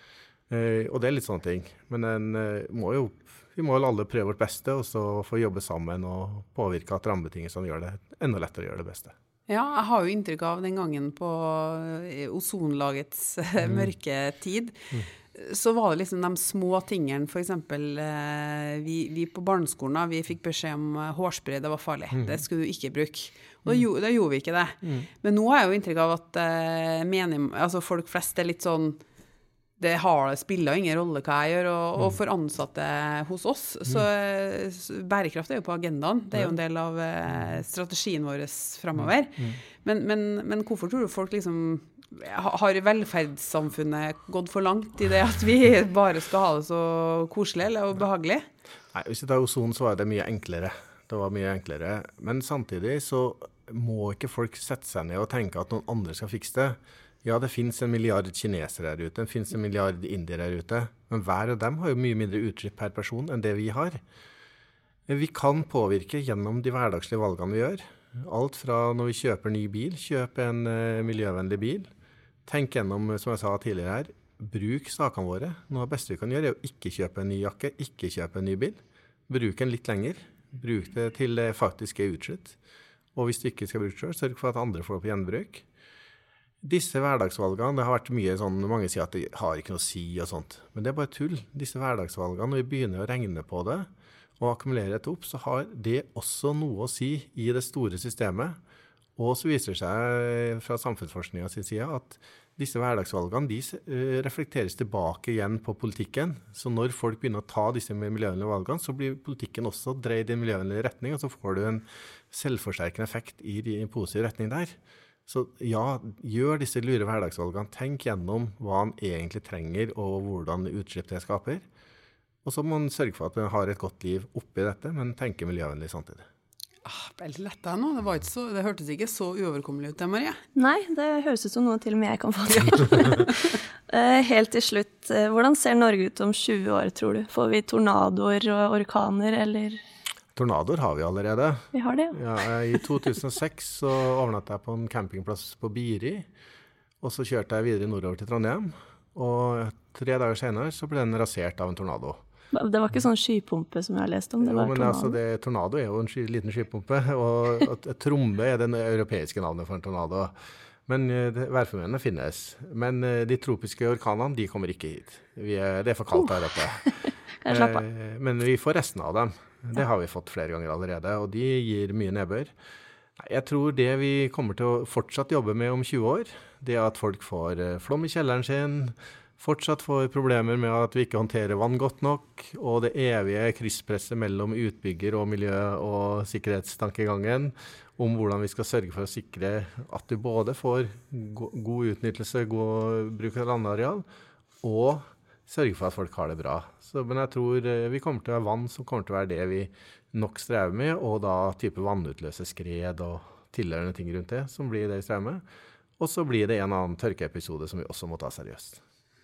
Og det er litt sånne ting. Men en må jo, vi må jo alle prøve vårt beste, og så få jobbe sammen og påvirke at rammebetingelsene gjør det enda lettere å gjøre det beste. Ja, jeg har jo inntrykk av den gangen på eh, ozonlagets mm. mørke tid. Så var det liksom de små tingene, f.eks. Eh, vi, vi på barneskolen da, vi fikk beskjed om eh, hårspray, det var farlig. Det skulle du ikke bruke. Og da, gjo- da gjorde vi ikke det. Men nå har jeg jo inntrykk av at eh, menig, altså folk flest er litt sånn det har, spiller ingen rolle hva jeg gjør, og, og for ansatte hos oss, så, så bærekraft er jo på agendaen. Det er jo en del av eh, strategien vår framover. Men, men, men hvorfor tror du folk liksom har velferdssamfunnet gått for langt i det at vi bare skal ha det så koselig eller behagelig? Nei, Hvis vi tar ozon, så var det mye enklere. Det var mye enklere. Men samtidig så må ikke folk sette seg ned og tenke at noen andre skal fikse det. Ja, det fins en milliard kinesere her ute, det fins en milliard indiere her ute. Men hver av dem har jo mye mindre utslipp per person enn det vi har. Vi kan påvirke gjennom de hverdagslige valgene vi gjør. Alt fra når vi kjøper ny bil, kjøp en eh, miljøvennlig bil. Tenk gjennom, som jeg sa tidligere her, bruk sakene våre. Noe av det beste vi kan gjøre, er å ikke kjøpe en ny jakke, ikke kjøpe en ny bil. Bruk den litt lenger. Bruk det til det faktisk er utslitt. Og hvis du ikke skal bruke det sjøl, sørg for at andre får det på gjenbruk. Disse hverdagsvalgene, det har vært mye sånn, mange sier at det har ikke noe å si og sånt. Men det er bare tull. Disse hverdagsvalgene, når vi begynner å regne på det og akkumulere det opp, så har det også noe å si i det store systemet. Og så viser det seg fra samfunnsforskninga sin side at disse hverdagsvalgene de eh, reflekteres tilbake igjen på politikken. Så når folk begynner å ta disse miljøvennlige valgene, så blir politikken også dreid i en miljøvennlig retning, og så får du en selvforsterkende effekt i en positiv retning der. Så ja, gjør disse lure hverdagsvalgene. Tenk gjennom hva han egentlig trenger, og hvordan utslipp det skaper. Og så må man sørge for at man har et godt liv oppi dette, men tenke miljøvennlig samtidig. Ah, ble litt letta nå. Det, så, det, hørtes ikke så uoverkommelig ut, det, Marie. Nei, det høres ut som noe til og med jeg kan få til. Eh, helt til slutt, eh, hvordan ser Norge ut om 20 år, tror du? Får vi tornadoer og orkaner, eller? Tornadoer har vi allerede. Vi har det, ja. I 2006 så overnatta jeg på en campingplass på Biri. Og så kjørte jeg videre nordover til Trondheim. Og tre dager senere så ble den rasert av en tornado. Det var ikke sånn skypumpe som jeg har lest om? Det jo, men tornado. Altså det, tornado er jo en sky, liten skypumpe, og at, trombe er det europeiske navnet for en tornado. Men uh, værfenomenene finnes. Men uh, de tropiske orkanene de kommer ikke hit. Er, det er for kaldt her oppe. uh, men vi får resten av dem. Det har vi fått flere ganger allerede, og de gir mye nedbør. Jeg tror det vi kommer til å fortsatt jobbe med om 20 år, det er at folk får flom i kjelleren sin, fortsatt får problemer med at vi ikke håndterer vann godt nok, og det evige krysspresset mellom utbygger og miljø- og sikkerhetstankegangen om hvordan vi skal sørge for å sikre at du både får god utnyttelse, god bruk av landareal, og sørge for at folk har det bra. Så, men jeg tror eh, vi kommer til å ha vann som kommer til å være det vi nok strever med, og da type vannutløse skred og tilhørende ting rundt det som blir det vi strever med. Og så blir det en annen tørkeepisode som vi også må ta seriøst.